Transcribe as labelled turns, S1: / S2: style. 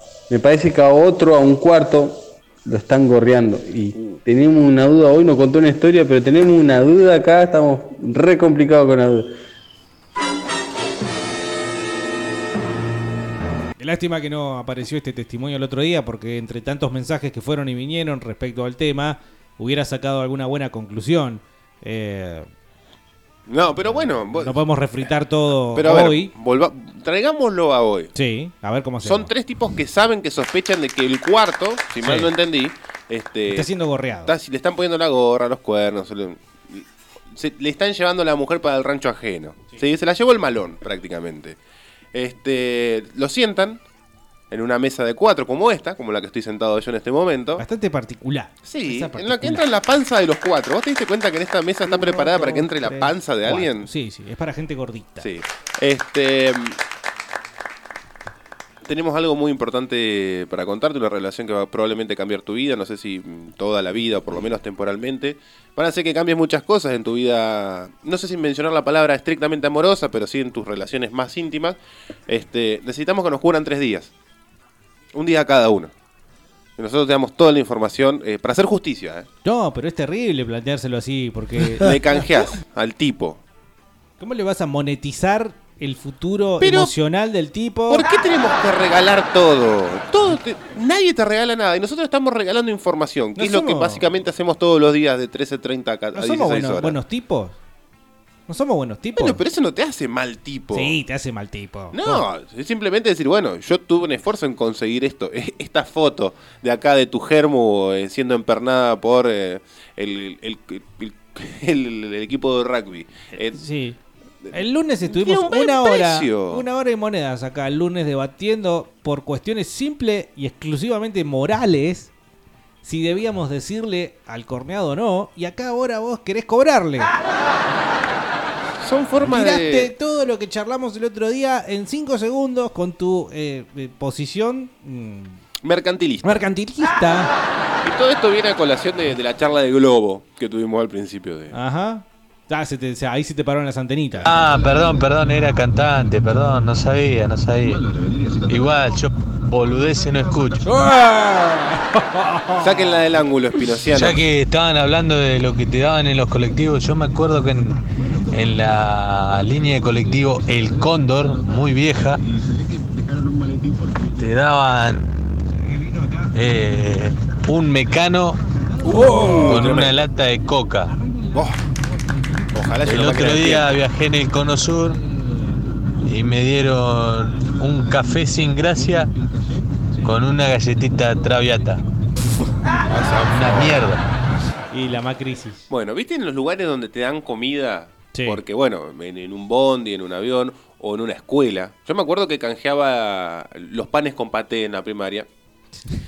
S1: Me parece que a otro, a un cuarto, lo están gorreando. Y tenemos una duda, hoy nos contó una historia, pero tenemos una duda acá, estamos re complicados con la duda.
S2: Lástima que no apareció este testimonio el otro día porque entre tantos mensajes que fueron y vinieron respecto al tema, hubiera sacado alguna buena conclusión. Eh,
S3: No, pero bueno, vos-
S2: no podemos refritar todo
S3: pero a ver,
S2: hoy.
S3: volva- traigámoslo a hoy.
S2: Sí, a ver cómo hacemos.
S3: Son tres tipos que saben que sospechan de que el cuarto, si mal no entendí, este,
S2: Está siendo gorreado.
S3: está- le están poniendo la gorra, los cuernos, se le, se- le están llevando a la mujer para el rancho ajeno. Sí, se la llevó el malón, prácticamente. Este, lo sientan en una mesa de cuatro como esta, como la que estoy sentado yo en este momento.
S2: Bastante particular.
S3: Sí,
S2: Esa
S3: en la que
S2: particular.
S3: entra en la panza de los cuatro. ¿Vos te diste cuenta que en esta mesa está preparada para que entre la panza de
S2: cuatro.
S3: alguien?
S2: Sí, sí, es para gente gordita.
S3: Sí. Este. Tenemos algo muy importante para contarte, una relación que va a probablemente cambiar tu vida, no sé si toda la vida o por lo menos temporalmente. Van a hacer que cambies muchas cosas en tu vida, no sé si mencionar la palabra estrictamente amorosa, pero sí en tus relaciones más íntimas. Este, necesitamos que nos cubran tres días. Un día cada uno. Y nosotros te damos toda la información eh, para hacer justicia. ¿eh?
S2: No, pero es terrible planteárselo así porque...
S3: Le canjeás al tipo.
S2: ¿Cómo le vas a monetizar el futuro
S3: Pero,
S2: emocional del tipo?
S3: ¿Por qué tenemos que regalar todo? todo te- nadie te regala nada y nosotros estamos regalando información, que
S2: No
S3: es lo que básicamente hacemos todos los días de 13.30 a a
S2: ¿No
S3: 16
S2: somos buenos,
S3: horas.
S2: buenos tipos? ¿No somos buenos tipos?
S3: Bueno, pero eso no te hace mal tipo.
S2: Sí, te hace mal tipo.
S3: No, es simplemente decir, bueno, yo tuve un esfuerzo en conseguir esto. Esta foto de acá de tu germo eh, siendo empernada por eh, el, el- el- el- el equipo de rugby. Eh,
S2: Sí. El lunes estuvimos
S3: un
S2: una hora,
S3: precio.
S2: una hora y monedas acá el lunes debatiendo por cuestiones simples y exclusivamente morales si debíamos decirle al corneado o no y acá ahora vos querés cobrarle.
S3: Son formas
S2: Tiraste
S3: de...
S2: todo lo que charlamos el otro día en 5 segundos con tu eh, eh, posición mm,
S3: Mercantilista.
S2: mercantilista.
S3: Y todo esto viene a colación de, de la charla de Globo que tuvimos al principio de...
S2: Ajá. Ah, se te- se- ahí se te pararon las antenitas.
S4: Ah, perdón, perdón, era cantante, perdón, no sabía, no sabía. Igual, yo boludece no escucho.
S3: Sáquenla del ángulo, Espinociano.
S4: Ya que estaban hablando de lo que te daban en los colectivos, yo me acuerdo que en, en la línea de colectivo El Cóndor, muy vieja, te daban eh, un mecano con una lata de coca.
S3: Ojalá yo
S4: El otro día viajé en el Cono Sur y me dieron un café sin gracia con una galletita traviata. Una mierda.
S2: Y la macrisis.
S3: Bueno, ¿viste en los lugares donde te dan comida? Porque, bueno, en, en un bondi, en un avión o en una escuela. Yo me acuerdo que canjeaba los panes con paté en la primaria.